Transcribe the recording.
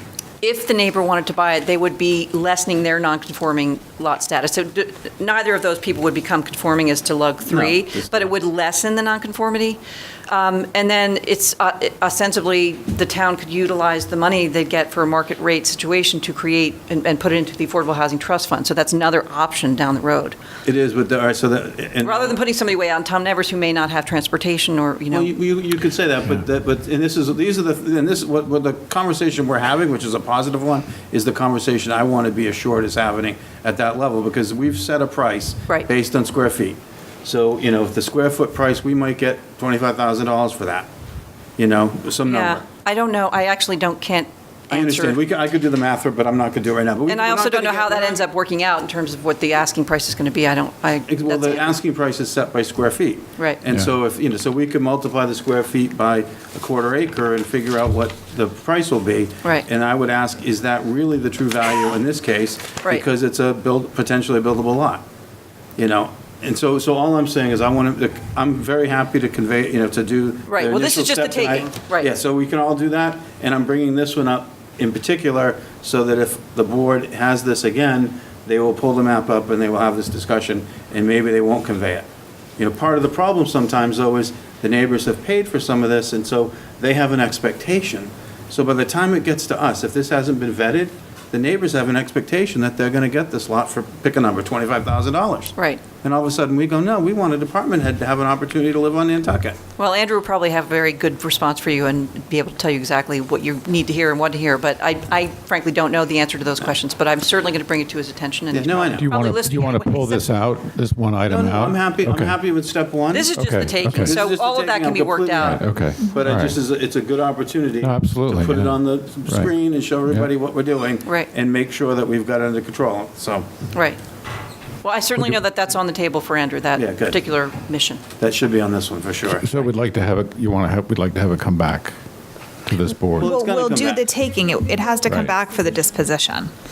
If the neighbor wanted to buy it, they would be lessening their non-conforming lot status. So d- neither of those people would become conforming as to lug three, it's- but it would lessen the nonconformity. Um, And then it's uh, it- ostensibly, the town could utilize the money they get for a market rate situation to create and and put it into the Affordable Housing Trust Fund. So that's another option down the road. It is with the, all right, so that. and- Rather than putting somebody way out in Tom Nevers who may not have transportation or, you know. Well, you, you you could say that, but, that- but, and this is, these are the, and this, what, what the conversation we're having, which is a positive one, is the conversation I want to be assured is happening at that level, because we've set a price. Right. Based on square feet. So, you know, if the square foot price, we might get twenty-five thousand dollars for that, you know, some Yeah, number. I don't know. I actually don't, can't I answer. understand, we could, I could do the math, for it, but I'm not going to do it right now. But we- And I we're also not don't know gonna how get- that we're not- ends up working out in terms of what the asking price is going to be. I don't, I. Ex- Well, that's- the asking price is set by square feet. Right. And Yeah. so if, you know, so we could multiply the square feet by a quarter acre and figure out what the price will be. Right. And I would ask, is that really the true value in this case? Right. Because it's a build, potentially buildable lot, you know? And so, so all I'm saying is I want to, I'm very happy to convey, you know, to do. the Right. Well, this is initial just step the tonight. taking. Right. Yeah, so we can all do that, and I'm bringing this one up in particular, so that if the board has this again, they will pull the map up and they will have this discussion, and maybe they won't convey it. You know, part of the problem sometimes, though, is the neighbors have paid for some of this, and so they have an expectation. So by the time it gets to us, if this hasn't been vetted, the neighbors have an expectation that they're gonna get this lot for, pick a number, twenty-five thousand dollars. Right. And all of a sudden, we go, no, we want a department head to have an opportunity to live on Nantucket. Well, Andrew will probably have a very good response for you and be able to tell you exactly what you need to hear and want to hear. But I, I frankly don't know the answer to those questions, but I'm certainly going to bring it to his attention. and Yeah, he's no, I probably- know. Do you probably want to, do listening you want to to what pull he said. this out, this one No, item no, out? I'm happy, I'm Okay. happy with step one. This is just Okay, the taking, okay. This so is just all the of that taking. can I'm be worked completely out. on it. Okay. But All it right. just is, it's a good opportunity. No, absolutely, To put it yeah. on the Right. screen and show everybody Yeah. what we're doing. Right. And make sure that we've got it under control, so Right. Well, I certainly know that that's on the table for Andrew, that Yeah, good. particular mission. that should be on this one for sure. So we'd like to have it, you want to have, we'd like to have it come back to this board. Well- Well, it's gotta we'll come do back. the taking. It it has to come Right. back for the disposition.